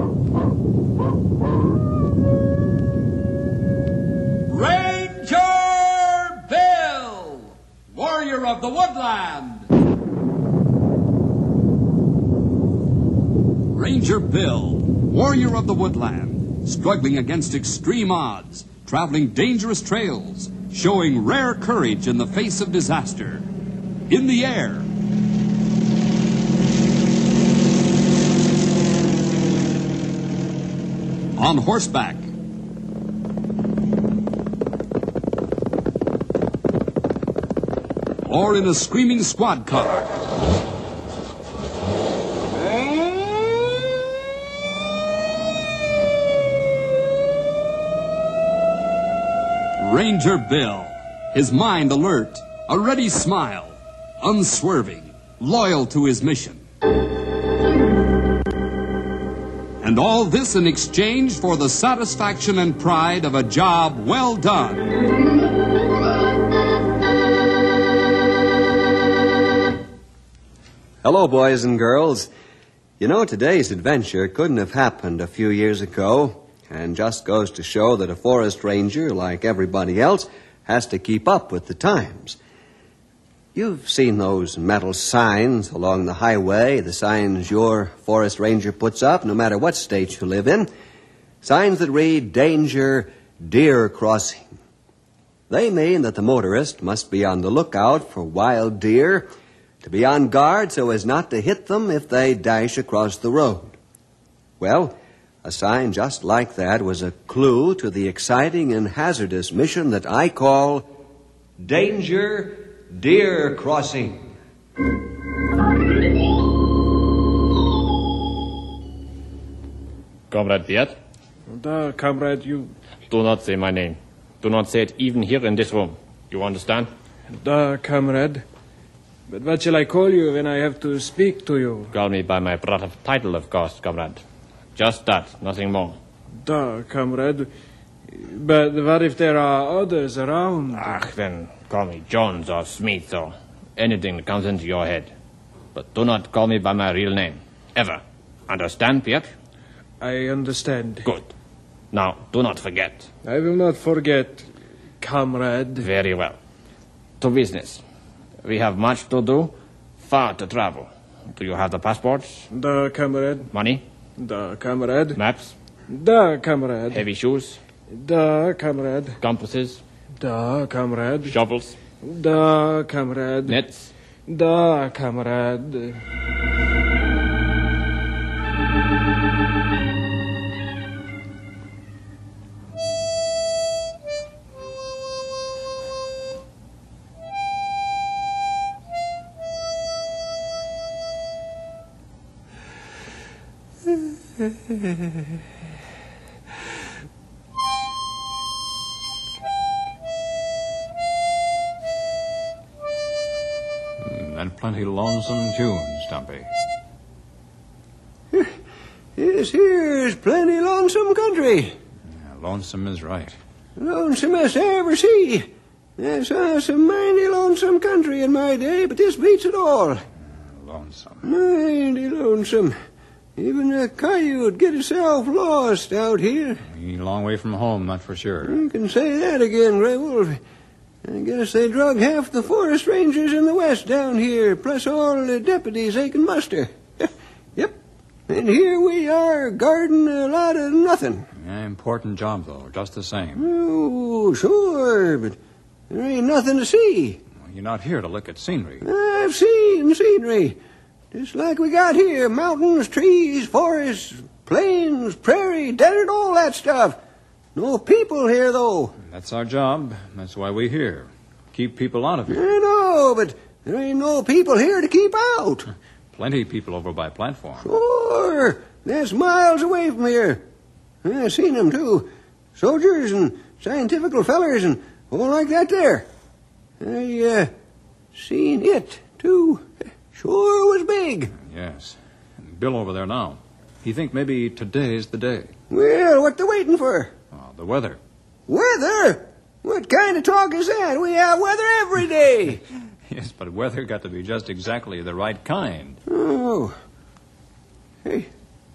the woodland. Ranger Bill, warrior of the woodland, struggling against extreme odds, traveling dangerous trails, showing rare courage in the face of disaster. In the air, on horseback, or in a screaming squad car. Ranger Bill, his mind alert, a ready smile, unswerving, loyal to his mission. And all this in exchange for the satisfaction and pride of a job well done. Hello, boys and girls. You know, today's adventure couldn't have happened a few years ago, and just goes to show that a forest ranger, like everybody else, has to keep up with the times. You've seen those metal signs along the highway, the signs your forest ranger puts up, no matter what state you live in. Signs that read, Danger, Deer Crossing. They mean that the motorist must be on the lookout for wild deer, to be on guard so as not to hit them if they dash across the road. Well, a sign just like that was a clue to the exciting and hazardous mission that I call Danger Deer Crossing. Comrade Beard, Da, comrade, you. do not say my name. Do not say it even here in this room. You understand? Da, comrade. But what shall I call you when I have to speak to you? Call me by my brother title, of course, comrade. Just that, nothing more. Da, comrade. But what if there are others around? Ach, then call me Jones or Smith or anything that comes into your head. But do not call me by my real name. Ever. Understand, Pierre? I understand. Good. Now, do not forget. I will not forget, comrade. Very well. To business. We have much to do, far to travel. Do you have the passports? Da, comrade. Money? Da, comrade. Maps? Da, comrade. Heavy shoes? Da, comrade. Compasses? Da, comrade. Shovels? Da, comrade. Nets? Da, comrade. Hmm, and plenty lonesome tunes, Stumpy. Yes, here's plenty lonesome country. Yeah, lonesome is right. Lonesomest I ever see. I saw some mighty lonesome country in my day, but this beats it all. Hmm, lonesome. Mighty lonesome. Even a coyote would get himself lost out here. A long way from home, not for sure. You can say that again, Grey Wolf. I guess they drug half the forest rangers in the west down here, plus all the deputies they can muster. yep. And here we are, guarding a lot of nothing. Yeah, important job, though, just the same. Oh, sure, but there ain't nothing to see. You're not here to look at scenery. I've seen scenery. Just like we got here mountains, trees, forests, plains, prairie, desert, all that stuff. No people here, though. That's our job. That's why we're here. Keep people out of I here. know, but there ain't no people here to keep out. Plenty people over by platform. Sure. That's miles away from here. I seen them, too. Soldiers and scientifical fellers and all like that there. I, uh, seen it, too. Sure was big. Yes. And Bill over there now. He think maybe today's the day. Well, what they waiting for? Oh, the weather. Weather? What kind of talk is that? We have weather every day. Yes, but weather got to be just exactly the right kind. oh. Hey,